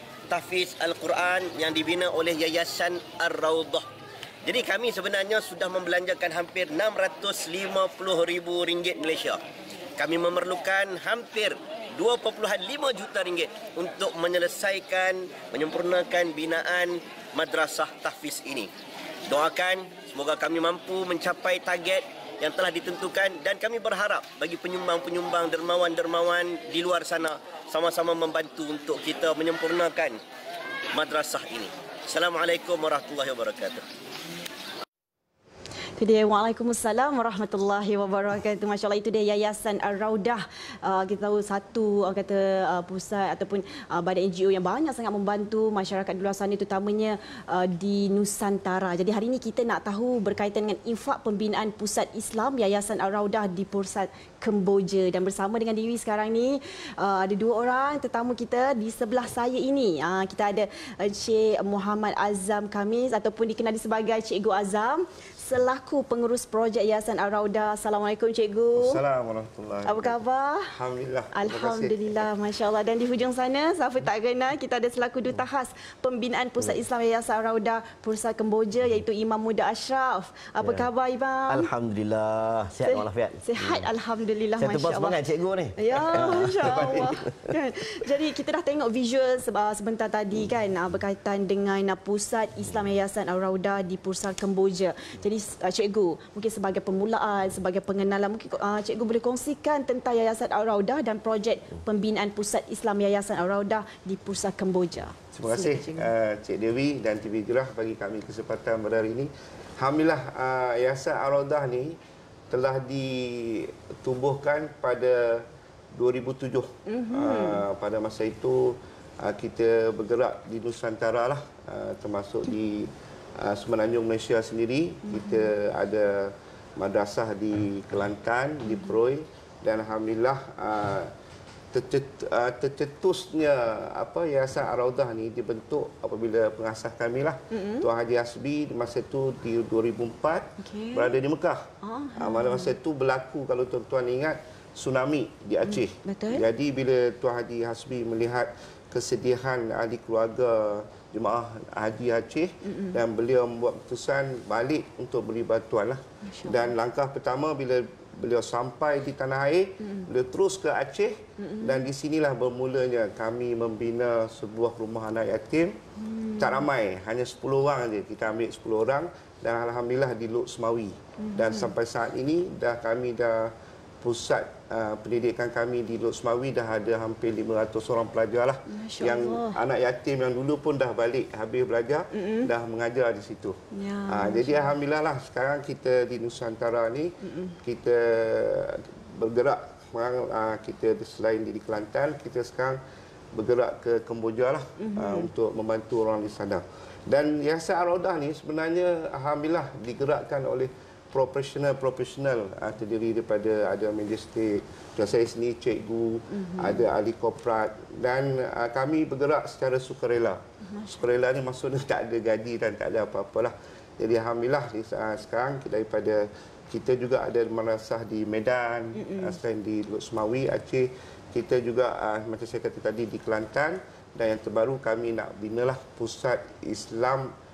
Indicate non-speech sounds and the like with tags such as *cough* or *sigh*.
tahfiz Al-Quran yang dibina oleh Yayasan Ar-Raudah. Jadi kami sebenarnya sudah membelanjakan hampir RM650,000 Malaysia. Kami memerlukan hampir 2.5 juta ringgit untuk menyelesaikan, menyempurnakan binaan madrasah tahfiz ini. Doakan semoga kami mampu mencapai target yang telah ditentukan dan kami berharap bagi penyumbang-penyumbang dermawan-dermawan di luar sana sama-sama membantu untuk kita menyempurnakan madrasah ini. Assalamualaikum warahmatullahi wabarakatuh. Itu dia Waalaikumsalam warahmatullahi wabarakatuh. Masya-Allah itu dia Yayasan Ar-Raudah. Uh, kita tahu satu uh, kata uh, pusat ataupun uh, badan NGO yang banyak sangat membantu masyarakat di luar sana terutamanya uh, di Nusantara. Jadi hari ini kita nak tahu berkaitan dengan infak pembinaan Pusat Islam Yayasan Ar-Raudah di Pusat Kemboja dan bersama dengan Dewi sekarang ni uh, ada dua orang tetamu kita di sebelah saya ini. Uh, kita ada Encik Muhammad Azam Kamis ataupun dikenali sebagai Cikgu Azam selaku pengurus projek Yayasan Ar-Rauda. Assalamualaikum cikgu. Assalamualaikum warahmatullahi Apa khabar? Alhamdulillah. Alhamdulillah, masya-Allah. Dan di hujung sana, siapa tak kenal, kita ada selaku duta khas pembinaan Pusat Islam Yayasan Ar-Rauda Pusat Kemboja iaitu Imam Muda Ashraf. Apa ya. khabar Imam? Alhamdulillah, sihat walafiat. Sihat hmm. alhamdulillah masya-Allah. Saya semangat cikgu ni. Ya, *laughs* masya-Allah. kan. Jadi kita dah tengok visual sebentar tadi kan ah, berkaitan dengan ah, Pusat Islam Yayasan Ar-Rauda di Pusat Kemboja. Jadi cikgu mungkin sebagai permulaan sebagai pengenalan mungkin uh, cikgu boleh kongsikan tentang Yayasan Ar-Raudah dan projek pembinaan Pusat Islam Yayasan Ar-Raudah di Pusat Kemboja. Terima kasih uh, Cik Dewi dan TV Gerah bagi kami kesempatan pada hari ini. Alhamdulillah uh, Yayasan Ar-Raudah ni telah ditubuhkan pada 2007. Mm-hmm. Uh, pada masa itu uh, kita bergerak di Nusantara lah uh, termasuk di uh, Semenanjung Malaysia sendiri mm-hmm. kita ada madrasah di Kelantan di Peroi dan alhamdulillah uh, uh, tercetusnya apa Yayasan Ar-Raudah ni dibentuk apabila pengasas kami lah mm-hmm. Tuan Haji Hasbi masa itu di 2004 okay. berada di Mekah. Oh, uh, masa itu berlaku kalau tuan-tuan ingat tsunami di Aceh. Mm, betul. Jadi bila Tuan Haji Hasbi melihat kesedihan ahli keluarga jemaah haji Aceh mm-hmm. dan beliau membuat keputusan balik untuk beri bantuan lah. Dan langkah pertama bila beliau sampai di tanah air, mm-hmm. beliau terus ke Aceh mm-hmm. dan di sinilah bermulanya kami membina sebuah rumah anak yatim. Mm-hmm. Tak ramai, hanya 10 orang saja. Kita ambil 10 orang dan alhamdulillah di Luk Semawi. Mm-hmm. Dan sampai saat ini dah kami dah pusat uh, pendidikan kami di Lok Semawi dah ada hampir 500 orang pelajar lah Masya yang Allah. anak yatim yang dulu pun dah balik habis belajar mm-hmm. dah mengajar di situ. Ya, uh, jadi Alhamdulillah lah sekarang kita di Nusantara ni mm-hmm. kita bergerak uh, kita selain di Kelantan kita sekarang bergerak ke Kemboja lah mm-hmm. uh, untuk membantu orang di sana. Dan Yayasan Ar-Rodah ni sebenarnya Alhamdulillah digerakkan oleh profesional-profesional uh, terdiri daripada ada magistrate, tuan saya sendiri cikgu, mm-hmm. ada ahli korporat dan uh, kami bergerak secara sukarela. Mm-hmm. Sukarela ni maksudnya *laughs* tak ada gaji dan tak ada apa-apalah. Jadi alhamdulillah di uh, sekarang daripada kita juga ada madrasah di Medan, mm-hmm. uh, selain di Luk Semawi, Aceh, kita juga uh, macam saya kata tadi di Kelantan dan yang terbaru kami nak binalah pusat Islam